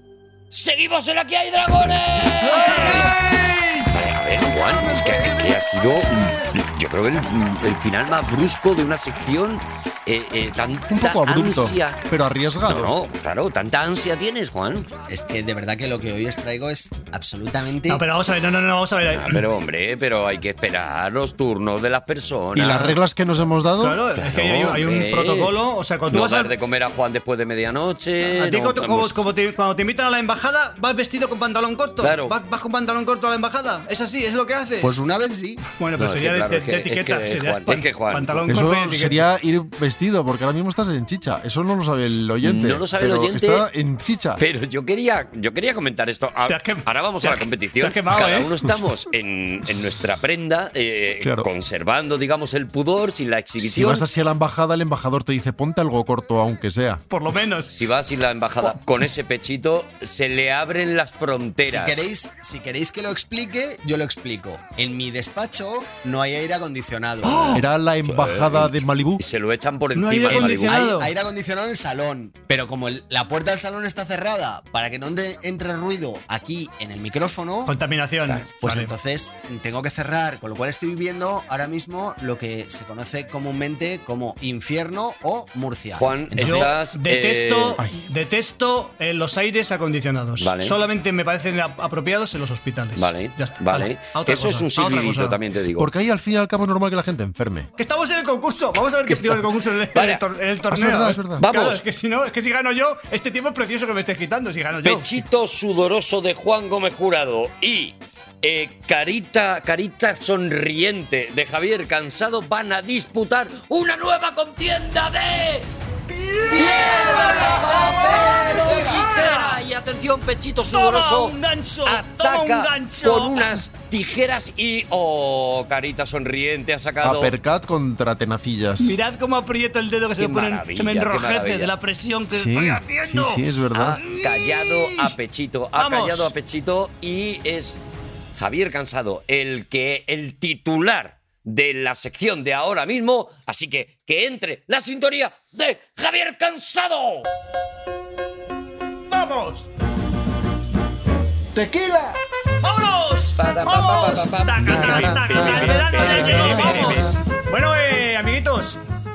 ¡Seguimos en Aquí hay dragones! Vale, a ver, Juan, es que, que ha sido, mm, yo creo que el, el final más brusco de una sección eh, eh, tanta Un poco abrupto, ansia. pero arriesgado. No, no, claro, tanta ansia tienes, Juan. Es que de verdad que lo que hoy os traigo es absolutamente. No, pero vamos a ver, no, no, no, vamos a ver. Ah, pero hombre, pero hay que esperar los turnos de las personas. ¿Y las reglas que nos hemos dado? Claro, es que hay, hay hombre. un protocolo, o sea, cuando No tú vas dar al- de comer a Juan después de medianoche. A ti no, como- como- vamos, como te- cuando te invitan a la embajada, vas vestido con pantalón corto. Claro. Vas, vas con pantalón corto a la embajada. Es así, es lo que haces. Pues una vez sí. bueno, pero No, es sería que de- claro, de, es que- de es que, etiqueta. sería Juan, pan- es que, Juan, pantalón Eso corto y etiqueta. sería ir vestido, porque ahora mismo estás en chicha. Eso no lo sabe el oyente. No lo sabe el pero oyente. Está en chicha. Pero yo quería, yo quería comentar esto. Ah, Te has quem- Ahora vamos te a la has- competición. te has quemado, Cada ¿eh? uno estamos en, en nuestra prenda, eh, Claro. conservando, digamos, el pudor, sin la Si exhibición. vas así a la embajada, el embajador te dice ponte algo corto, aunque sea. Por lo menos. Si vas sin la embajada con ese pechito, se le abren las Si fronteras. queréis, si queréis que lo explique, yo lo explico. En mi despacho no hay aire acondicionado. ¡Oh! Era la embajada de Malibú. Y se lo echan por No hay encima. aire Malibu. acondicionado. Hay Claro. aire acondicionado en el salón, pero como el- la puerta del salón está cerrada para que no te- entre ruido aquí en el micrófono, Contaminación. pues Vale. entonces tengo que cerrar, con lo cual estoy viviendo ahora mismo lo que se conoce comúnmente como infierno o Murcia. Juan, Yo entonces, estás, eh, detesto, Ay. detesto eh, los aires acondicionados. Vale. Solamente me parecen ap- apropiados en los hospitales. Vale, Ya está. vale. A otra Eso es un cosa, a otra silbidito, cosa. también te digo. Porque ahí al fin y al cabo es normal que la gente enferme. Que estamos en el concurso. Vamos a ver qué digo en el concurso en el, Vale. en el tor- en el Ah, es torneo. verdad, es verdad. Vamos. Claro, es que si no, es que si gano yo, este tiempo es precioso que me estés quitando. Si gano yo. Pechito sudoroso de Juan Gómez Jurado y eh, carita, carita sonriente de Javier Cansado van a disputar una nueva contienda de. ¡Piedra, papel o tijera! Y atención, Pechito sudoroso. un gancho, Ataca toma un gancho. con unas tijeras y. ¡Oh! Carita sonriente ha sacado. Apercat contra tenacillas. Mirad cómo aprieto el dedo que se Qué me ponen, maravilla, se me qué enrojece maravilla. de la presión que Sí, estoy sí, haciendo. Ah. sí, es Ha verdad. callado a Pechito, ha Vamos. callado a Pechito y es Javier Cansado el que el titular de la sección de ahora mismo, así que que entre la sintonía de Javier Cansado. ¡Vamos! ¡Tequila! ¡Vámonos! Pa, da, pa, pa, pa, ¡Vamos! pa, pa. Taca, taca, taca, taca, Vamos. taca. Bueno, eh, amiguitos,